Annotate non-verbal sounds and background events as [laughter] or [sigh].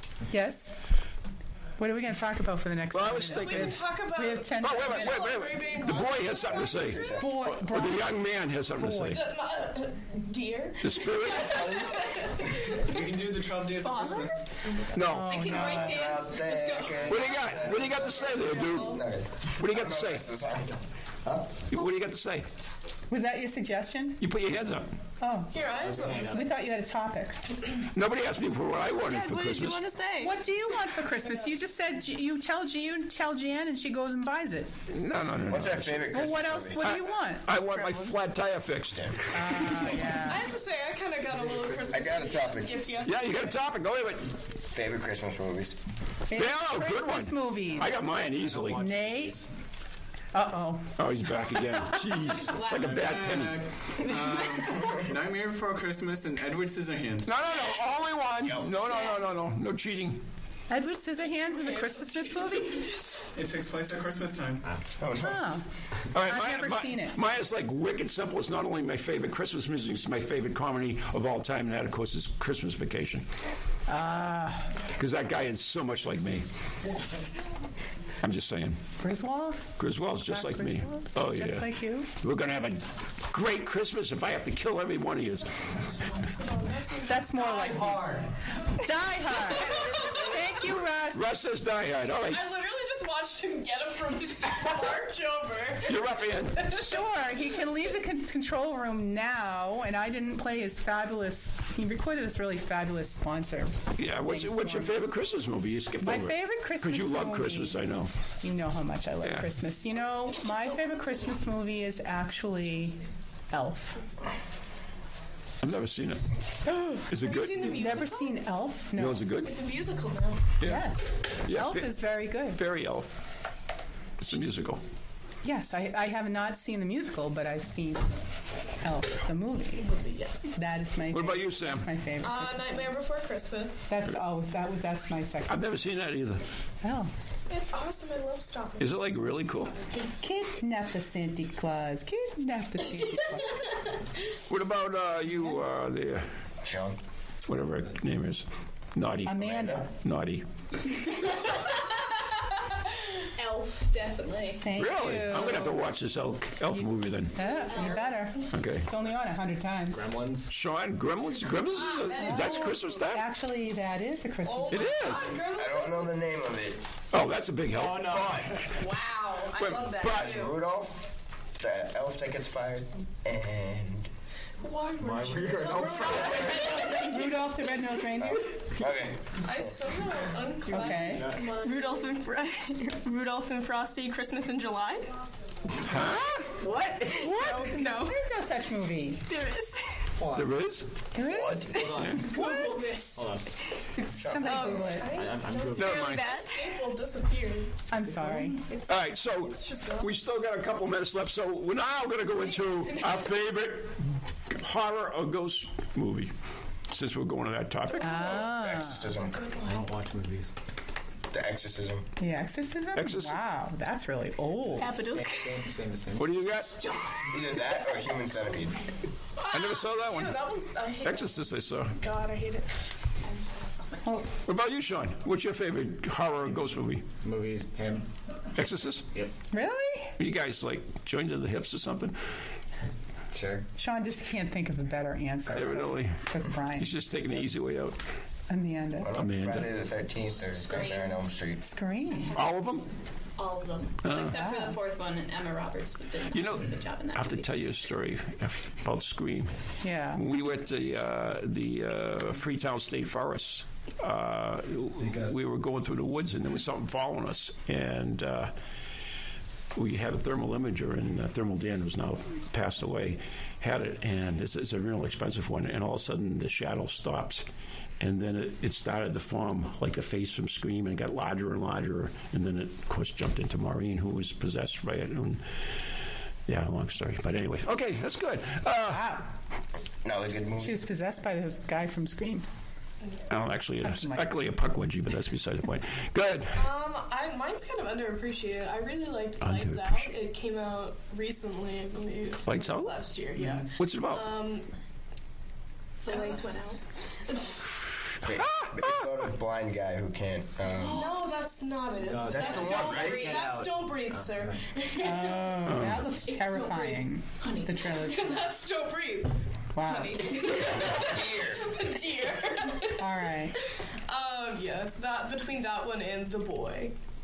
Yes. What are we going to talk about for the next? Well, I 10 was minutes? thinking- We have- Talk about We have ten. oh wait, wait, wait, wait, Are you being wait. The boy has something to say. Boy, Or the young man has something to say. Uh, my- uh, dear. The spirit? You can do the 12 days of Christmas. No. I can write dance. Let's go. What do you got? What do you got to say there, dude? What do you got to say? What do you got to say? Was that your suggestion? You put your hands up. Oh, Here, I have something. we thought you had a topic. Nobody asked me for what I wanted Dad, for what did you Christmas. want to say? What do you want for Christmas? You just said G- you tell G, you tell Jan, and she goes and buys it. No, no, no, no. What's our favorite Well, Christmas what else? What do you want? I want my flat tire fixed. I have to say, I kind of got a little Christmas I got a topic. gift yesterday. Yeah, you got a topic. Go ahead. Favorite Christmas movies. Yeah, oh, good Christmas one. movies. I got mine easily. Nate. Uh oh. Oh, he's back again. Jeez. It's like a bad penny. Um, Nightmare Before Christmas and Edward Scissorhands. No, no, no. Only one. No, no, no, no, no. No cheating. Edward Scissorhands is a Christmas movie. It takes place at Christmas time. Oh, Huh. All right, I've mine- never mine- seen it. Mine is like wicked simple. It's not only my favorite Christmas music, it's my favorite comedy of all time, and that, of course, is Christmas Vacation. Because that guy is so much like me. I'm just saying. Griswold. Griswold's just like me. Griswold? Oh, yeah. Just like you? We're going to have a great Christmas if I have to kill every one of you. That's more like hard. Die hard. Thank you, Russ. Russ says die hard. All right, [laughs] I literally just watched him get him from his porch over. you're up, Ian. Sure, he can leave the con- control room now, and I didn't play his fabulous. He recorded this really fabulous sponsor. Yeah, what's, what's your favorite Christmas movie? You skipped My over favorite Christmas Because you love movie. Christmas, I know. You know how much I love Yeah. Christmas. You know, my favorite Christmas movie is actually Elf. I've never [gasps] seen it. Is it good? seen the You've never seen Elf? No. No, is it good? It's a musical now. Yes. Yeah, Elf fa- is very good. Fairy Elf. It's a musical. Yes, I, I have not seen the musical, but I've seen Elf, the movie. Yes. That is my. What about you, Sam? That's my favorite. Uh, Nightmare Before Christmas. That's oh, that was that's my second. I've never seen that either. Oh. It's awesome. I love stopping. Is it like really cool? Kidnap the Santa Claus. Kidnap the Santa [laughs] Claus. What about uh, you, uh, the Sean. whatever her name is, Naughty, Amanda. Naughty? Elf, definitely. Thank Really? you. I'm gonna have to watch this elf, elf movie then. Yeah, you better. Okay. It's only on a hundred times. Gremlins. Sean, Gremlins. Gremlins is a, that's Christmas time. Actually, that is a Oh, Christmas. It is. I don't know the name of it. Oh, that's a big help. Oh, no. Wow, I Wait, love that but- too. Rudolph, the elf that gets fired, and Why were you- Rudolph the Red-Nosed Reindeer. Oh. okay, [laughs] I somehow unclasped Okay. my- Rudolph and Fro- [laughs] Rudolph and Frosty Christmas in July? Huh? What? What? No, There's no such movie. [laughs] there is. There is? There is. [laughs] Google this. Oh. Hold on. Somebody Google it. I'm, I'm Googling. Never Really mind. bad. It will disappear. I'm sorry. All right, so we still got a couple minutes left, so we're now going to go into our favorite horror or ghost movie, since we're going to that topic. Uh, the exorcism, I don't watch movies. the exorcism. The Exorcism. Exorcism. Wow, that's really old. Babadook. Same, same, same. What do you got? Either that or human centipede. I never saw that No, [laughs] one. that one's. um, I hate Exorcist, I saw. What God, I hate it. about you, Sean? What's your favorite horror or ghost movie? Movies, him. Exorcist? Yep. Really? Are you guys like joined to the hips or something? Sure. Sean just can't think of a better answer. Evidently. So took Brian. He's just taking the easy way out. Amanda. Amanda. Friday the 13th or Nightmare on Elm Street. Scream. All of them? all of them, Ah. except for the fourth one. And Emma Roberts did You know, a good job in I that. have to movie. tell you a story af- about Scream. Yeah. We were at the uh, the uh, Freetown State Forest. Uh, we were going through the woods, and there was something following us, and. Uh, we had a thermal imager, and uh, Thermal Dan, who's now passed away, had it, and it's, it's a real expensive one. And all of a sudden, the shadow stops, and then it, it started to form like the face from Scream, and it got larger and larger, and then it, of course, jumped into Maureen, who was possessed by it. And yeah, long story, but anyway, okay, that's good. Uh, Another good movie. She was possessed by the guy from Scream. I don't actually, it's actually a puck wedgie, but that's beside the point. Good. Um, I, mine's kind of underappreciated. I really liked Lights Out. It came out recently, I believe. Lights Out? Last year, yeah. What's it about? Um, the lights went out. Wait, it's about a blind guy who can't. [gasps] Um, No, that's not it. No, that's the one, Don't right? Breathe. Get That's Out. Don't Breathe, sir. Oh, that looks It's terrifying. The trailer. [laughs] Don't Breathe. that's Don't Breathe. Wow. Honey. the deer. All right. Um, yeah, it's that between that one and The Boy.